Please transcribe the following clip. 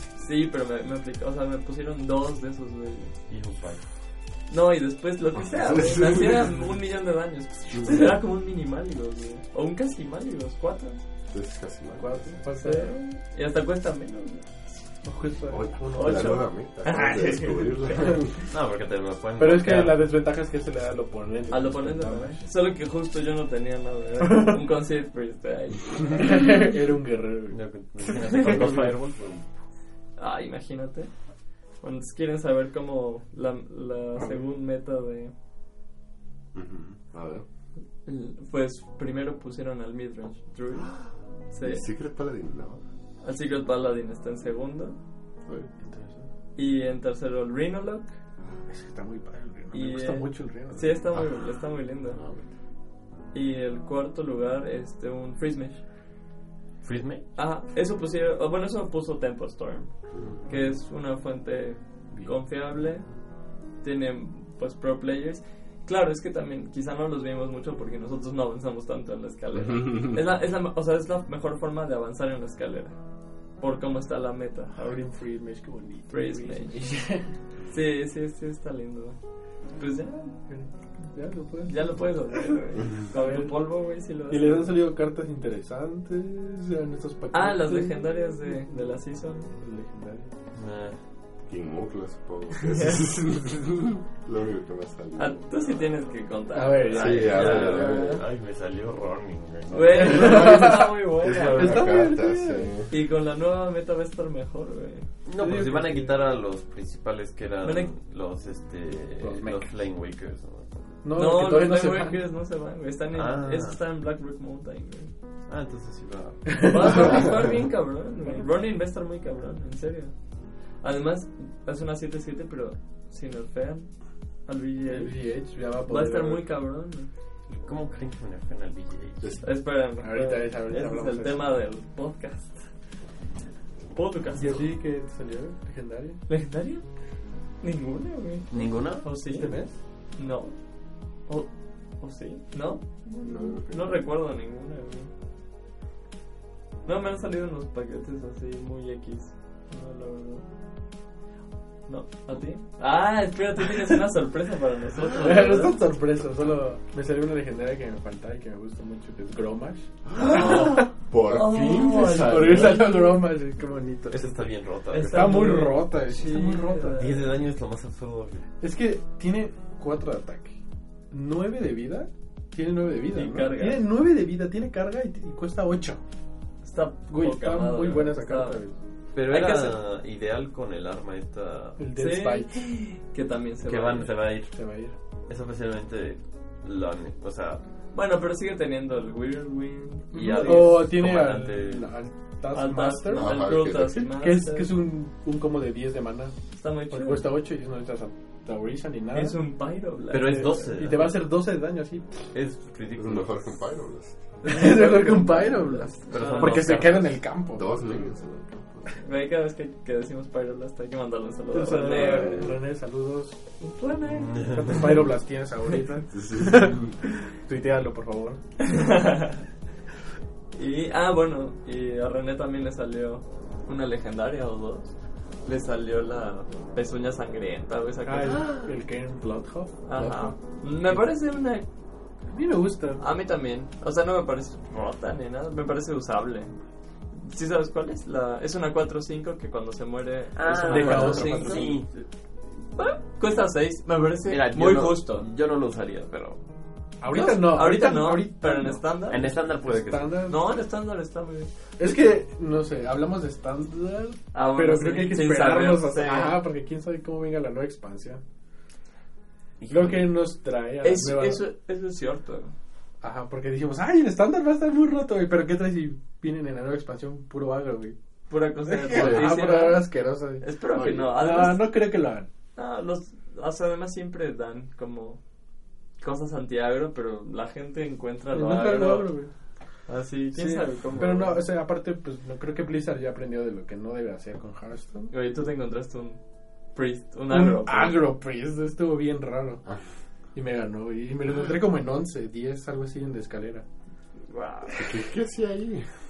Sí, pero me, me aplica- o sea, me pusieron dos de esos, güey. Y un fight. No, y después lo que sea, güey. Me hacían un millón de daños. Era como un mini Máligos, güey. O un casi Máligos, cuatro. Es casi mal. Falta Y hasta cuesta menos, güey. Oye, uno. Ocho. La nueva meta. acabas de descubrirla. No, porque te lo pueden. Pero es que bloquear. la desventaja es que se le da al oponente. Al oponente también. Solo que justo yo no tenía nada, era Un concert freestyle. Era un guerrero. güey. No, imagínate, Con dos fireballs. pues, Ah, imagínate. Bueno, si quieren saber cómo la, la segunda meta de... Ujú. A ver. Pues primero pusieron al Midrange Druid. Sí. Secret Paladin, no. Al Secret Paladin está en segundo. Oye, Y en tercero el Rhinolock. Es que está muy padre el reno. Y, Me gusta eh, mucho el reno. Sí, está muy, está muy lindo. no, vete. Y el cuarto lugar, este, un Frismish. Freeze me. Ajá, eso pusieron... oh, Bueno, eso puso Tempo Storm. Que es una fuente confiable. Tiene, pues, pro players. Claro, es que también quizá no los vimos mucho porque nosotros no avanzamos tanto en la escalera. es, la, es, la, o sea, es la mejor forma de avanzar en la escalera. Por cómo está la meta. Ahora Free Mesh, qué bonito. Praise Mage. sí, sí, sí, está lindo. Pues ya. Ya lo puedes. Ya lo puedo. Con el polvo, güey, si lo Y les han salido cartas interesantes ya en estos paquetes. Ah, las legendarias de, de la season. Legendarias. Ah, King Mukla, supongo. que es lo único que me salió. Ah, tú sí tienes que contar. A ver, Sí, Ya, a ver, ya, a ver. ya. Ay, me salió Ronin, güey. ¿no? Güey, está muy Es la buena. buena Está carta, divertida. sí. Y con la nueva meta va a estar mejor, güey. No, Yo pues si digo van que a sí. quitar a los principales que eran Van los, este, Los los, mechas. Flame Wakers. ¿no? No, No, porque todavía no los se Night van. Walkers no se van, güey. Están en, Ah. Eso está en Black Rock Mountain, güey. Ah, entonces sí va. Va a estar- va a estar bien cabrón, güey. Ronin va a estar muy cabrón, en serio. Además, es una 7-7, pero sin el fan. Al El VGA. VH ya va a Va a poder estar ver. muy cabrón, güey. ¿Y ¿Cómo creen que manejan al BJ? Es- Espérame. Ahorita es, ahorita Ese hablamos es el de tema eso. del podcast. Podcast. ¿Y a ti qué te salió? ¿Legendaria? ¿Legendaria? Ninguna, güey. ¿Ninguna? ¿O sí? ¿Este mes? No. ¿O, o sí? ¿No? No, No recuerdo ninguna, güey. No, me han salido unos paquetes así muy X. No, la verdad. No, ¿a ti? Ah, espera, tú tienes una sorpresa para nosotros. No es ¿verdad? tan sorpresa, solo me salió una legendaria que me faltaba y que me gusta mucho, que es Gromash. Por Oh, fin ay, me salió. Por eso salió Gromash, qué bonito. Esa está bien rota. Es- Está muy muy- rota, sí. está muy rota. 10 de daño es lo más absurdo. güey. Es que tiene 4 de ataque, 9 de vida. Tiene 9 de vida. Y ¿no? carga. Tiene 9 de vida, tiene carga y, y cuesta 8. Está, Güey, poca está madre, muy buena esa está- carta. güey. Pero Hay que era ideal con el arma esta El Sí. Dead Spike Que también se que va a van, ir. se va a ir. se va a ir. Es oficialmente la, o sea, Bueno, pero sigue teniendo el Weird Wing. Y a o los Oh, tiene al, comandantes- al Al Taskmaster. Master. Ajá, Al que- Groot que- Taskmaster. Que es, que es un, un combo de 10 de maná. Está muy Porque chido. cuesta 8 y no necesitas a Taurisan ni nada. Es un Pyro Blast. Pero es 12. Y te va a hacer 12 de daño así. es Es ridículo. mejor que un Pyroblast. Es mejor que un Pyroblast. Pero Ah, son Porque dos se cartas. queda en el campo. Dos minions en el campo. Güey, cada vez que, que decimos Pyroblast hay que mandarle un saludo. a Entonces, René, René, güey. René, saludos. René. ¿Cuántos Pyroblast tienes ahorita? Sí, sí. Tuitealo, por favor. Y, ah, bueno, y a René también le salió una legendaria o dos. Le salió la pezuña sangrienta o esa Ah, cosa. el, el Kern Bloodhoff. Ajá. Bloodhoff. Me parece una... A mí me gusta. A mí también. O sea, no me parece rota ni nada. Me parece usable. ¿Sí sabes cuál es? La, es una 4-5 que cuando se muere es una deja otro 4-5. Sí. Ah, Cuesta 6. Me parece Mira, yo muy no- justo. Yo no lo usaría, pero Ahorita no. Ahorita no. ahorita pero en no. estándar. en estándar puede que sí. Estándar. No, en estándar está muy bien. Es que, no sé, hablamos de estándar. Ah, bueno, pero sí, creo que hay que sin esperarnos. saber, hasta- sí. Ajá, porque quién sabe cómo venga la nueva expansión. Creo que nos trae a la Es- nueva- eso, eso es cierto. Ajá, porque dijimos, ay, el estándar va a estar muy roto, güey. Pero ¿qué trae si vienen en la nueva expansión puro agro, güey? Pura cosa de Ah, rotísima. pero ahora asqueroso, güey. Espero que Oye, no. No, Además, no creo que lo hagan. no, los, o sea, además siempre dan como cosas antiagro, pero la gente encuentra lo Nunca agro. lo abro, güey. Ah, Así, quién Sí, sabe cómo. Pero no, o sea, aparte, pues no creo que Blizzard ya aprendió de lo que no debe hacer con Hearthstone. Oye, tú te encontraste un priest, un agro. Un agro, pues, estuvo bien raro. Ah. Y me ganó, y me lo encontré como en 11, 10, algo así en la escalera. Guau. ¿Qué, qué hacía ahí?